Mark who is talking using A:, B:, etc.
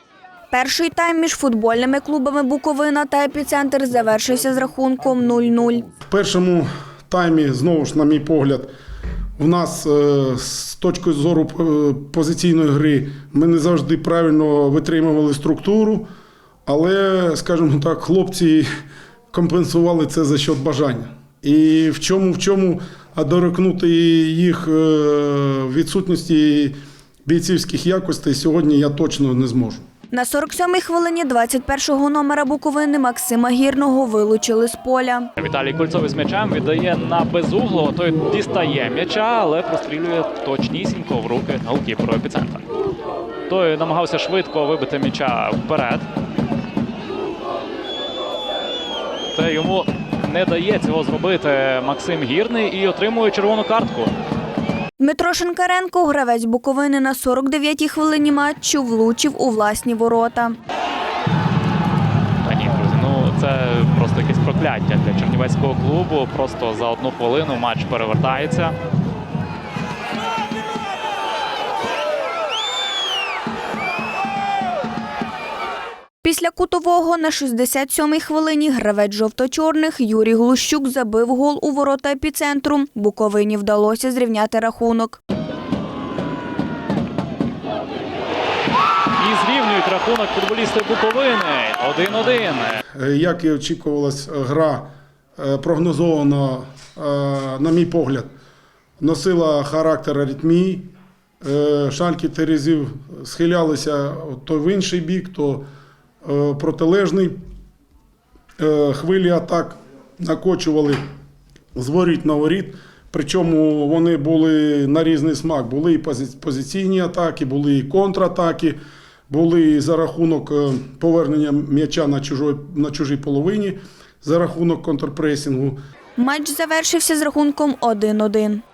A: Перший тайм між футбольними клубами Буковина та епіцентр завершився з рахунком 0-0.
B: В першому таймі, знову ж, на мій погляд, в нас е, з точки зору е, позиційної гри ми не завжди правильно витримували структуру, але, скажімо так, хлопці компенсували це за счет бажання. І в чому, в чому а дорекнути їх е, відсутності бійцівських якостей сьогодні я точно не зможу.
A: На 47-й хвилині 21-го номера Буковини Максима Гірного вилучили з поля.
C: Віталій Кольцов із м'ячем віддає на безуглого. Той дістає м'яча, але прострілює точнісінько в руки голкіперу епіцентра. Той намагався швидко вибити м'яча вперед. Та йому не дає цього зробити Максим Гірний і отримує червону картку.
A: Дмитро Шинкаренко, гравець Буковини на 49-й хвилині матчу, влучив у власні ворота.
C: Та ні, друзі, ну це просто якесь прокляття для чернівецького клубу. Просто за одну хвилину матч перевертається.
A: Після кутового на 67-й хвилині гравець жовто-чорних Юрій Глущук забив гол у ворота епіцентру. Буковині вдалося зрівняти рахунок.
C: І зрівнюють рахунок футболісти Буковини 1-1.
B: Е, Як і очікувалась, гра е, прогнозована, е, на мій погляд, носила характер аритмії. Шальки Терезів схилялися то в інший бік, то протилежний. Е, Хвилі атак накочували з воріт на воріт. Причому вони були на різний смак. Були і позиційні атаки, були і контратаки, були і за рахунок е, повернення м'яча на, чужой, на чужій половині, за рахунок контрпресінгу.
A: Матч завершився з рахунком 1-1.